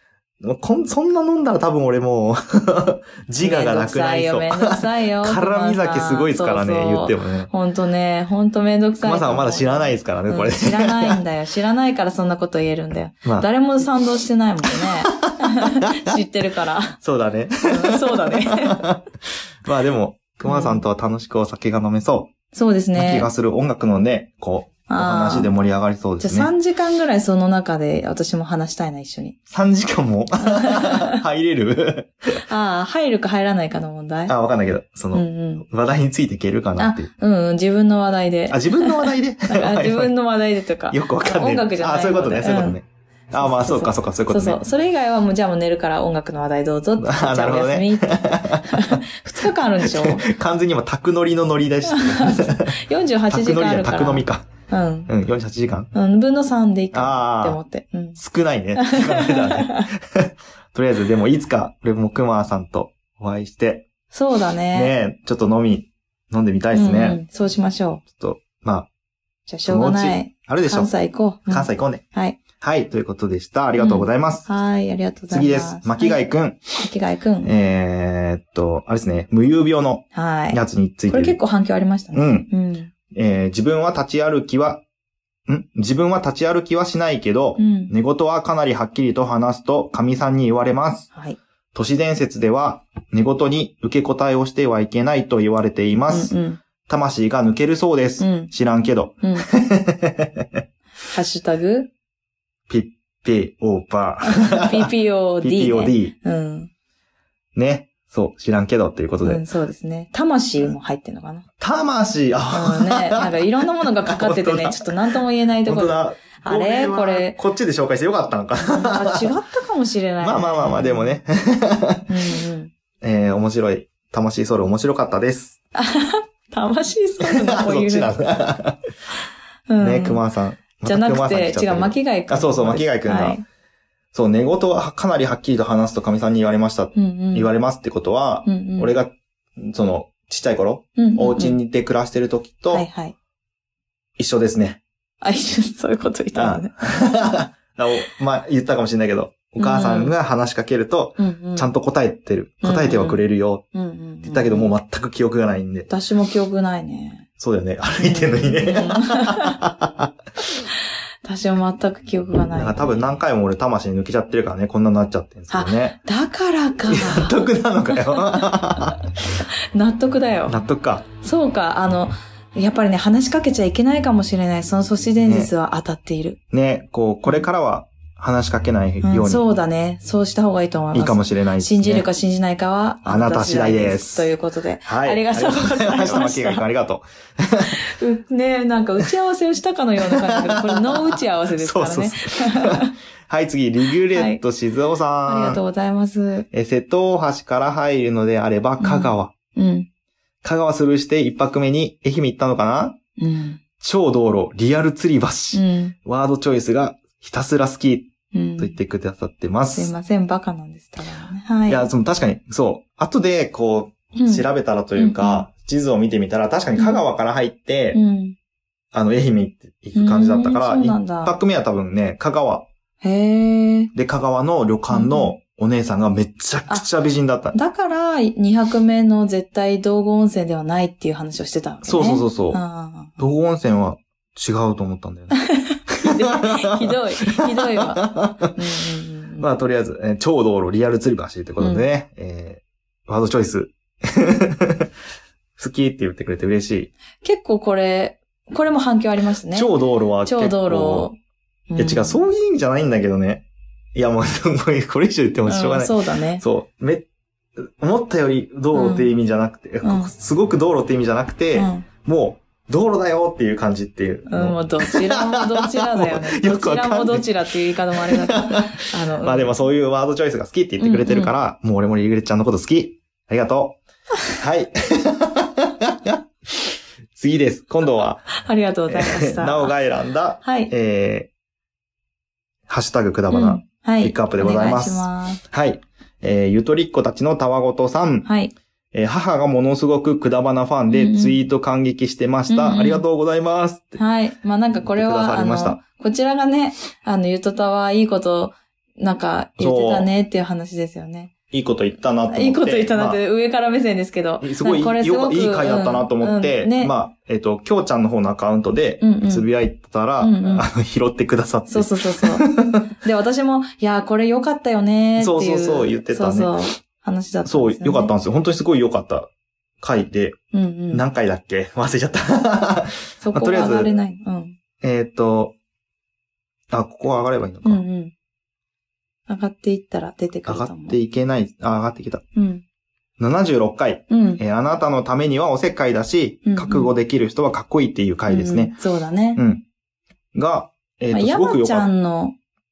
こんそんな飲んだら多分俺もう、自我がなくなりそう。めんどくさいよ。辛味酒すごいですからね、言っても。もね。ほんとね、ほんとめんどくさい。熊さんはまだ知らないですからね、これ。うん知らないんだよ。知らないからそんなこと言えるんだよ。まあ、誰も賛同してないもんね。知ってるから。そうだね。うんそうだね。まあでも、熊さんとは楽しくお酒が飲めそうそうですねが。する音楽のね、こう、話で盛り上がりそうでじゃあすね。3時間ぐらいその中で私も話したいな、一緒に。3時間も？入れる？ああ、入るか入らないかの問題？あ、わかんないけど、そうんの、うん。話題についていけるかなっていう。うんうん、自分の話題であ、。自分の話題で？あ自分の話題でとか。よくわかんない。音楽じゃないあ、そういうことね、そういうことね。あ、まあ、そうか、そそうか、そういうことねそうそう。。それ以外はもう、じゃあもう寝るから音楽の話題どうぞって。じあなるほどねゃあお休みって。2日間あるんでしょ？完全に今、宅乗りの乗り出して。?48 宅乗りや、時間あるから。宅飲みか。うん。うん、48時間？うん、分の3でいいかなって思って。うん。少ないね。ね とりあえず、でも、いつか、俺も熊さんとお会いして、そうだね。ね、ちょっと飲み、飲んでみたいですね。うんうんそうしましょう。ちょっと、まあ、じゃあしょうがない。あるでしょ関。西行こう。うん関西行こうね。はい。はい、ということでした。ありがとうございます。はい、ありがとうございます。次です。巻貝くん。巻貝くん。えーっと、あれですね、無遊病のはい。やつについてこれ結構反響ありましたね。うん。うん。えー自分は立ち歩きは、ん？自分は立ち歩きはしないけど、うん。寝言はかなりはっきりと話すと、神さんに言われます。はい。都市伝説では、寝言に受け答えをしてはいけないと言われています。うん魂が抜けるそうです。うん知らんけど。うん。うん。ハッシュタグ？ピッピオーパー。?PPOD、ね。PPOD。うん。ね。そう、知らんけどっていうことで。うん、そうですね。魂も入ってんのかな。魂、あ、うんね。なんかいろんなものがかかっててね、ちょっと何とも言えないところ。あれ？はこれ？こっちで紹介してよかったのか違ったかもしれない。ま あまあまあまあ、でも。ね。うんうん。えー、面白い。魂ソウル面白かったです。魂ソウルのこういう。そっちなんだ。うんね、熊さん。じゃなくて、違う、巻貝くん。あそうそう巻貝くんだはいそう、寝言はかなりはっきりと話すと神さんに言われました。うんうん。言われますってことは、うんうん、俺が、その、ちっちゃい頃、うんうんうん、お家にで暮らしてる時とはいはい。一緒ですね。あ、一緒にそういうこと言ったのね。あ おまあ、言ったかもしれないけど、お母さんが話しかけると、うんうん。ちゃんと答えてる。うん答えてはくれるようんうんうん。って言ったけど、もう全く記憶がないんで。私も記憶ないね。そうだよね。歩いてるのにうんね。私も全く記憶がだない。多分何回も俺魂抜けちゃってるからね、こんなになっちゃってるんですけどね。だからか。納得なのかよ。納得だよ。納得か。そうか、あの、やっぱりね、話しかけちゃいけないかもしれない。その都市伝説は当たっている。ね、こう、これからは話しかけないようんうに。そうだね。そうした方がいいと思います。いいかもしれないですね。信じるか信じないかは、あなた次第ですということで。はい。ありがとうございましたありがとうございました。ありがとうねなんか打ち合わせをしたかのような感じだけど、これノー打ち合わせう。ですからね。そうそうそう。はい、次、リグレット静雄さん。ありがとうございます。え、瀬戸大橋から入るのであれば、香川。うん。香川スルーして一泊目に愛媛行ったのかな？うん。超道路、リアル吊り橋。うん。ワードチョイスがひたすら好きうん。と言ってくださってますす。いません、バカなんです。たね。はい。いや、その確かに、そう。後で、こう、うん、調べたらというか、地図を見てみたら、確かに香川から入って、うん。あの、愛媛行って行く感じだったから、一泊目は多分ね、香川。へえ。で、香川の旅館のお姉さんがめちゃくちゃ美人だった。だから、2泊目の絶対道後温泉ではないっていう話をしてたね。そうそうそうそう。あ道後温泉は違うと思ったんだよね。あ。ひどい。ひどいわ。うんうんうんまあ、とりあえず、えー超道路リアル吊り橋ってことでね、えー、ワードチョイス。好きって言ってくれて嬉しい。結構これ、これも反響ありましたね。超道路は。超道路。いや違う、そういう意味じゃないんだけどね。いや、もう、これ以上言ってもしょうがない。んそうだね。そう。め、思ったより道路って意味じゃなくて、うんすごく道路って意味じゃなくて、うん。もう、道路だよっていう感じっていううん、もうどちらもどちらだよね。よくわかんないちらもどちらっていう言い方もあれだけど。あの、まあでもそういうワードチョイスが好きって言ってくれてるから、もう俺もリグレッちゃんのこと好き。ありがとう。はい。次です。今度は、ありがとうございました。なおが選んだ、はい。えー、ハッシュタグくだばな。うんはい。ピックアップでございますお願いします。はい。えー、ゆとりっ子たちのたわごとさん。はい。えー母がものすごくくだばなファンでうんうんツイート感激してました。うんうんありがとうございます。はい。まあなんかこれは、あの、こちらがね、あの、ゆとたはいいこと、なんか言ってたねっていう話ですよね。いいこと言ったなと思って。いいこと言ったなっまて上から目線ですけど。あすごいこれすごくよいい回だったなと思って、うんねまあ、えっ、と、きょうちゃんの方のアカウントでうんうん、つぶやいたら、うんうんあの、拾ってくださって。そうそうそうそう。で、私も、いやー、これ良かったよねーっていう。そうそうそう言ってたねそうそう。話だったんそう、ですよ、ね。よかったんですよ。本当にすごい良かった回で、うんうん。何回だっけ？忘れちゃった。そこがまあとりあえず上がれない。うん。えっと、あ、ここ上がればいいのか。うんうん。上がっていったら出てく上がると思う。っていけない、あ、上がってきた。うん。76回。うん。えーあなたのためにはおせっかいだし、うんうん覚悟できる人はかっこいいっていう回ですね。うん。そうだね。うん。が、えっ、まあと、すごく山ちゃ良かった。んの